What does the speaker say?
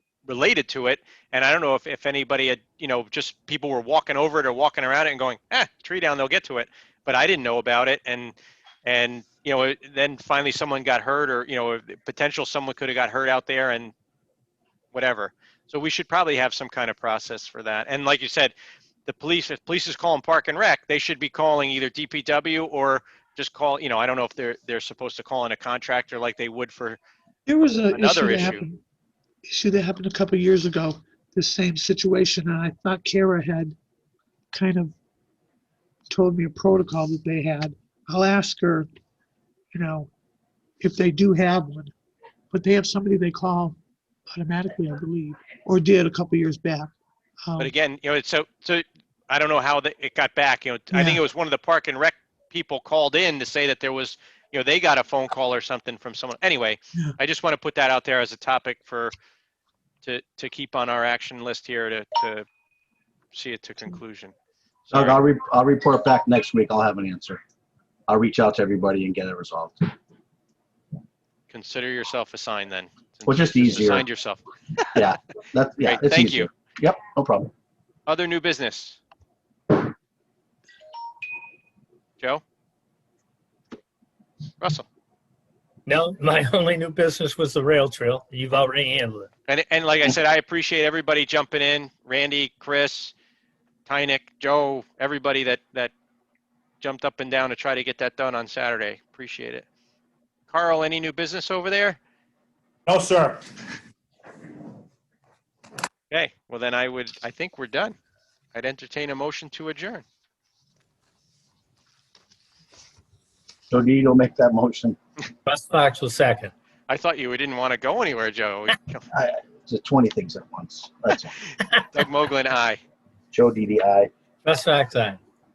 related to it. And I don't know if, if anybody had, you know, just people were walking over it or walking around it and going, eh, tree down, they'll get to it. But I didn't know about it. And, and, you know, it- then finally someone got hurt or, you know, if- potential someone could have got hurt out there and whatever. So we should probably have some kind of process for that. And like you said, the police, if police is calling park and rec, they should be calling either DPW or just call, you know, I don't know if they're, they're supposed to call in a contractor like they would for There was a Another issue that issue. happened, issue that happened a couple of years ago, the same situation, and I thought Kara had kind of told me a protocol that they had. I'll ask her, you know, if they do have one, but they have somebody they call automatically, I believe, or did a couple of years back. Um, But again, you know, it's so, so, I don't know how the- it got back, you know, I think Yeah. it was one of the park and rec people called in to say that there was, you know, they got a phone call or something from someone. Anyway, Yeah. I just want to put that out there as a topic for, to, to keep on our action list here to, to see it to conclusion. Doug, Sorry. I'll, re- I'll report back next week. I'll have an answer. I'll reach out to everybody and get it resolved. Consider yourself assigned then. Well, just Since you easier. Assigned yourself. That's, yeah, Great, it's thank easier. you. Yep, no problem. Other new business? Joe? Russell? No, my only new business was the rail trail. You've already handled it. And, and like I said, I appreciate everybody jumping in, Randy, Chris, Tynick, Joe, everybody that, that jumped up and down to try to get that done on Saturday. Appreciate it. Carl, any new business over there? No, sir. Okay, well then I would, I think we're done. I'd entertain a motion to adjourn. So do you go make that motion? Russ Fox was second. I thought you didn't want to go anywhere, Joe. It's 20 things at once. That's all. Doug Moglen, aye. Joe DDI. Russ Fox, aye.